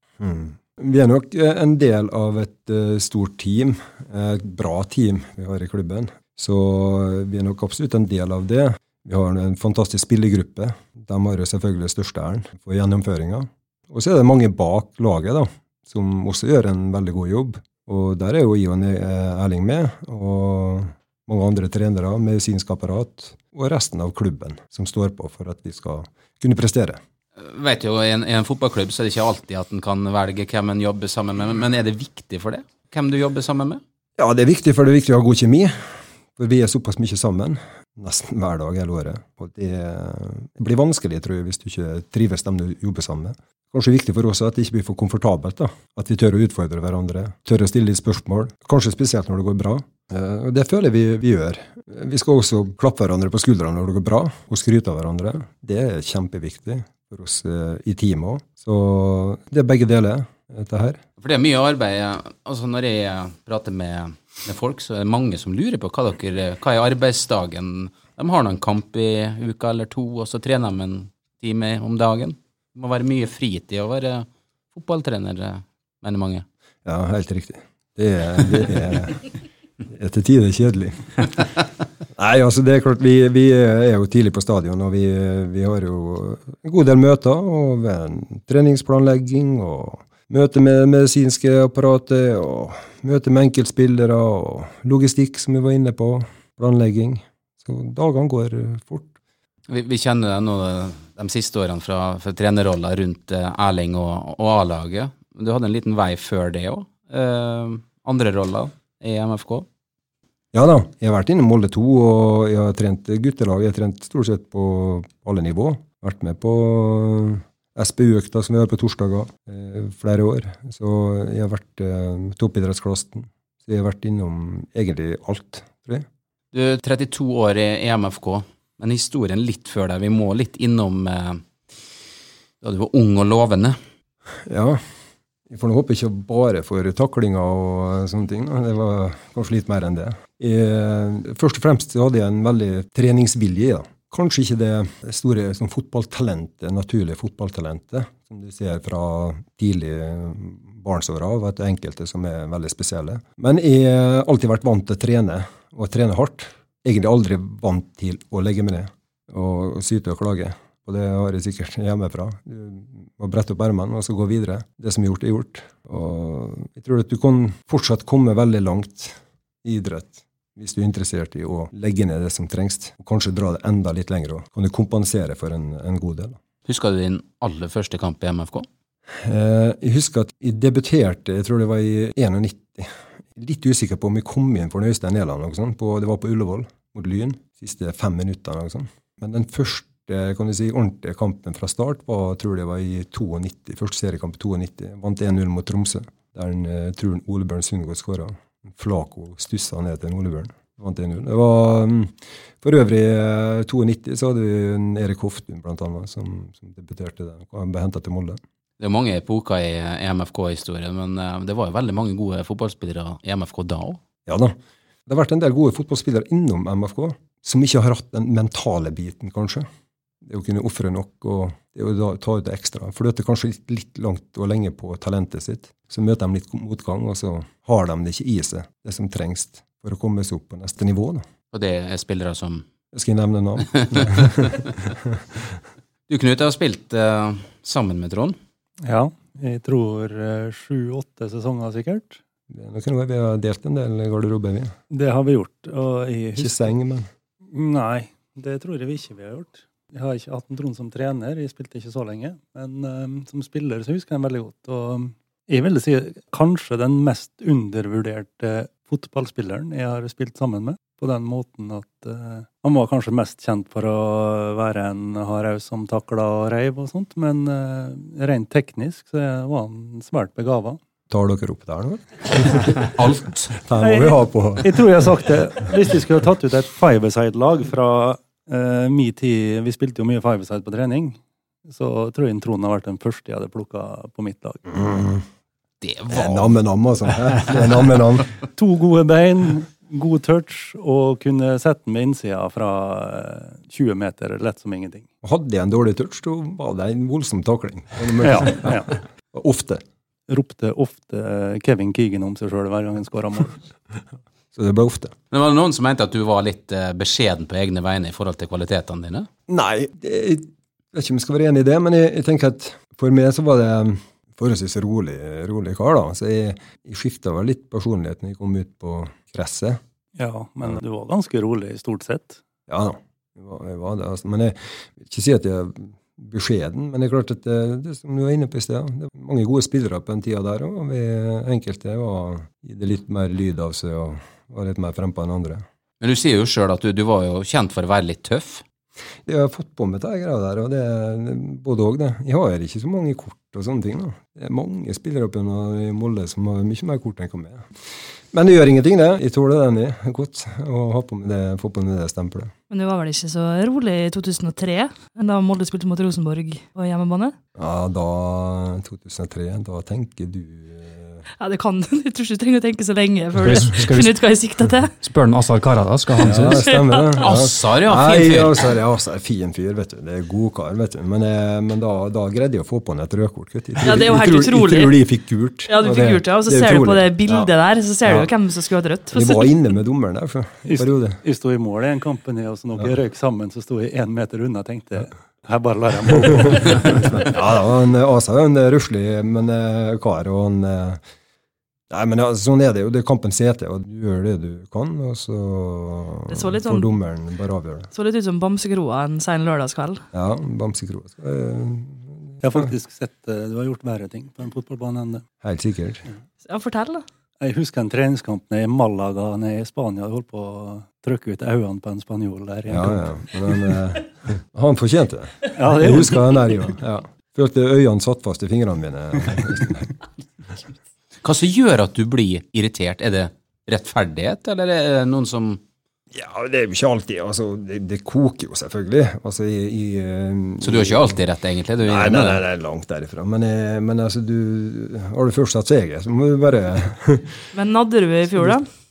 Mm. Vi er nok eh, en del av et eh, stort team, et bra team vi har i klubben. Så vi er nok absolutt en del av det. Vi har en fantastisk spillergruppe. De har jo selvfølgelig største æren for gjennomføringa. Og så er det mange bak laget da, som også gjør en veldig god jobb. Og der er jo Ion eh, Erling med, og mange andre trenere, medisinsk apparat og resten av klubben som står på for at vi skal kunne prestere. Vet jo, i en, I en fotballklubb så er det ikke alltid at en kan velge hvem en jobber sammen med, men er det viktig for det? Hvem du jobber sammen med? Ja, det er viktig, for det er viktig å ha god kjemi. For vi er såpass mye sammen, nesten hver dag hele året. Og det blir vanskelig, tror jeg, hvis du ikke trives dem du jobber sammen med. Kanskje viktig for oss at det ikke blir for komfortabelt. da. At vi tør å utfordre hverandre, tør å stille litt spørsmål. Kanskje spesielt når det går bra. Eh, Og det føler vi, vi gjør. Vi skal også klappe hverandre på skuldrene når det går bra, og skryte av hverandre. Det er kjempeviktig for oss eh, i teamet òg. Så det er begge deler, dette her. For det er mye arbeid. altså Når jeg prater med, med folk, så er det mange som lurer på hva, dere, hva er arbeidsdagen. De har nå en kamp i uka eller to, og så trener de en time om dagen. Det må være mye fritid å være fotballtrener, mener mange. Ja, helt riktig. Det er, det er, det er til tider kjedelig. Nei, altså det er klart, vi, vi er jo tidlig på stadion, og vi, vi har jo en god del møter. Og treningsplanlegging, og møte med medisinske apparatet, og møte med enkeltspillere, og logistikk, som vi var inne på. Planlegging. Så dagene går fort. Vi, vi kjenner deg nå de siste årene fra, fra trenerroller rundt eh, Erling og, og A-laget. Du hadde en liten vei før det òg. Eh, andre roller i MFK. Ja da, jeg har vært inne i Molde 2, og jeg har trent guttelag. Jeg har trent stort sett på alle nivå. Vært med på SPU-økta som vi har på torsdager eh, flere år. Så jeg har vært eh, toppidrettsklassen. Så jeg har vært innom egentlig alt, tror jeg. Du er 32 år i i MFK, men historien litt før deg. Vi må litt innom eh, da du var ung og lovende. Ja, jeg får nå håpe ikke bare for taklinger og sånne ting. Det var kanskje litt mer enn det. Jeg, først og fremst hadde jeg en veldig treningsvilje. da. Kanskje ikke det store sånn fotballtalentet, naturlige fotballtalentet som du ser fra tidlig barnsår av, at det er enkelte som er veldig spesielle. Men jeg har alltid vært vant til å trene, og trene hardt. Egentlig aldri vant til å legge meg ned og syte og klage. Og det har jeg sikkert hjemmefra. Du må brette opp ermene og så gå videre. Det som er gjort, er gjort. Og jeg tror at du kan fortsatt komme veldig langt i idrett hvis du er interessert i å legge ned det som trengs, og kanskje dra det enda litt lenger òg. Kan du kompensere for en, en god del. Husker du din aller første kamp i MFK? Eh, jeg husker at jeg debuterte, jeg tror det var i 91, litt usikker på om jeg kom inn for Øystein Næland. Det var på Ullevål mot Lyn. Siste fem minuttene. Men den første kan du si, ordentlige kampen fra start var, tror det var i 92, første seriekamp i 92. Vant 1-0 mot Tromsø. Der en, jeg tror Ole Bjørn Sundgaard skåra. Flako stussa ned til Ole Bjørn. Vant 1-0. Det var mm, For øvrig, i 92 så hadde vi en Erik Hoftun, blant annet, som, som debuterte der. Han ble henta til Molde. Det er mange epoker i EMFK-historien, men eh, det var jo veldig mange gode fotballspillere i MFK da òg. Ja da. Det har vært en del gode fotballspillere innom MFK som ikke har hatt den mentale biten, kanskje det å kunne ofre nok og det å da ta ut det ekstra. For det er kanskje litt, litt, langt og lenge på talentet sitt. Så møter de litt motgang, og så har de det ikke i seg, det som trengs for å komme seg opp på neste nivå. Da. Og det er spillere som Jeg Skal jeg nevne navn? du, Knut, har spilt uh, sammen med Trond? Ja, jeg tror uh, sju-åtte sesonger sikkert. Det er noe vi har delt en del garderober, vi. Det har vi gjort. Og jeg husker... Ikke seng, men Nei, det tror jeg vi ikke vi har gjort. Jeg har ikke hatt en Trond som trener, jeg spilte ikke så lenge. Men um, som spiller så husker jeg ham veldig godt. Og jeg vil si kanskje den mest undervurderte fotballspilleren jeg har spilt sammen med. På den måten at uh, han var kanskje mest kjent for å være en hardhaus som takla og reiv og sånt, men uh, rent teknisk så var han svært begava. Tar dere opp der nå? Alt. Der må vi ha på. Jeg, jeg tror jeg har sagt det. Hvis vi skulle tatt ut et five-a-side-lag fra Uh, min tid, Vi spilte jo mye five-side på trening, så tror jeg Trond har vært den første jeg hadde plukka på mitt lag. Mm. Det var Namme-nam, altså. Namme-nam. to gode bein, god touch, og kunne sette den med innsida fra 20 eh, meter lett som ingenting. Hadde jeg en dårlig touch, da var det en voldsom takling. Ja, ja. Ofte. Ropte ofte Kevin Keegan om seg sjøl hver gang han skåra mål. Så det ble ofte. Men Var det noen som mente at du var litt eh, beskjeden på egne vegne i forhold til kvalitetene dine? Nei, jeg vet ikke om jeg skal være enig i det, men jeg, jeg tenker at for meg så var det forholdsvis rolig, rolig kar. da. Så jeg, jeg skifta vel litt personlighet når jeg kom ut på gresset. Ja, men du var ganske rolig stort sett? Ja da, jeg var, jeg var det. Altså. Men jeg vil ikke si at jeg er beskjeden, men det er klart at det, det som du var inne på i sted, det var mange gode spillere på den tida der òg. Enkelte var gi det litt mer lyd av seg. og var litt mer frempå enn andre. Men du sier jo sjøl at du, du, var jo kjent for å være litt tøff? Jeg har fått på meg det greia der, og det er både òg, det. Jeg har ikke så mange kort og sånne ting. da. Det er mange spillere oppe i Molde som har mye mer kort enn hva kan har. Men det gjør ingenting, det. Jeg tåler den jeg godt å har på meg det, på meg det stempelet. Men du var vel ikke så rolig i 2003, da Molde spilte mot Rosenborg på hjemmebane? Ja, da 2003. Da tenker du ja, det kan du. Jeg tror ikke du trenger å tenke så lenge før du finner ut hva jeg sikter til. Spør han Assar Kara, Skal han ja, stemmer det. Assar, ja. Fin fyr. Nei, Assar, ja, Asar, fin fyr, vet du. Det er god kar, vet du. Men, eh, men da, da, greide jeg å få på han et rødkort. Ja, det er jo helt jeg utrolig. Jeg tror de fikk gult. Ja, du fikk gult, ja. Og så ser du på det bildet der, så ser du jo hvem som skulle hatt rødt. Vi var inne med dommeren der for periode. Jeg sto i mål i en kampen, og så noen røyk sammen, så sto jeg én meter unna og tenkte jeg bare lar ham gå. ja, da, han, Asa er en ruslig men, uh, kar, og han uh, Nei, men ja, sånn er det jo. Det er kampens hete, og du gjør det du kan, og så, så får sånn, dommeren bare avgjøre det. Så litt ut som Bamsekroa en sen lørdagskveld. Ja, Bamsekroa. Jeg har faktisk sett uh, du har gjort verre ting på en fotballbane enn det. Helt sikkert. Ja, fortell, da. Jeg husker en treningskamp nede i Malaga nede i Spania. Jeg holdt på å trykke ut øynene på en spanjol der. Ja, ja. Men eh, han fortjente det. Ja, det jeg husker den der, ja. Følte øynene satt fast i fingrene mine. Hva som gjør at du blir irritert? Er det rettferdighet, eller er det noen som ja, det er jo ikke alltid. altså, Det, det koker jo selvfølgelig. altså i, i uh, Så du har ikke alltid rett, egentlig? Du nei, nei, nei, nei, langt derifra. Men, uh, men altså, du har du først satt seg, så må du bare Men nadde du i fjor, da?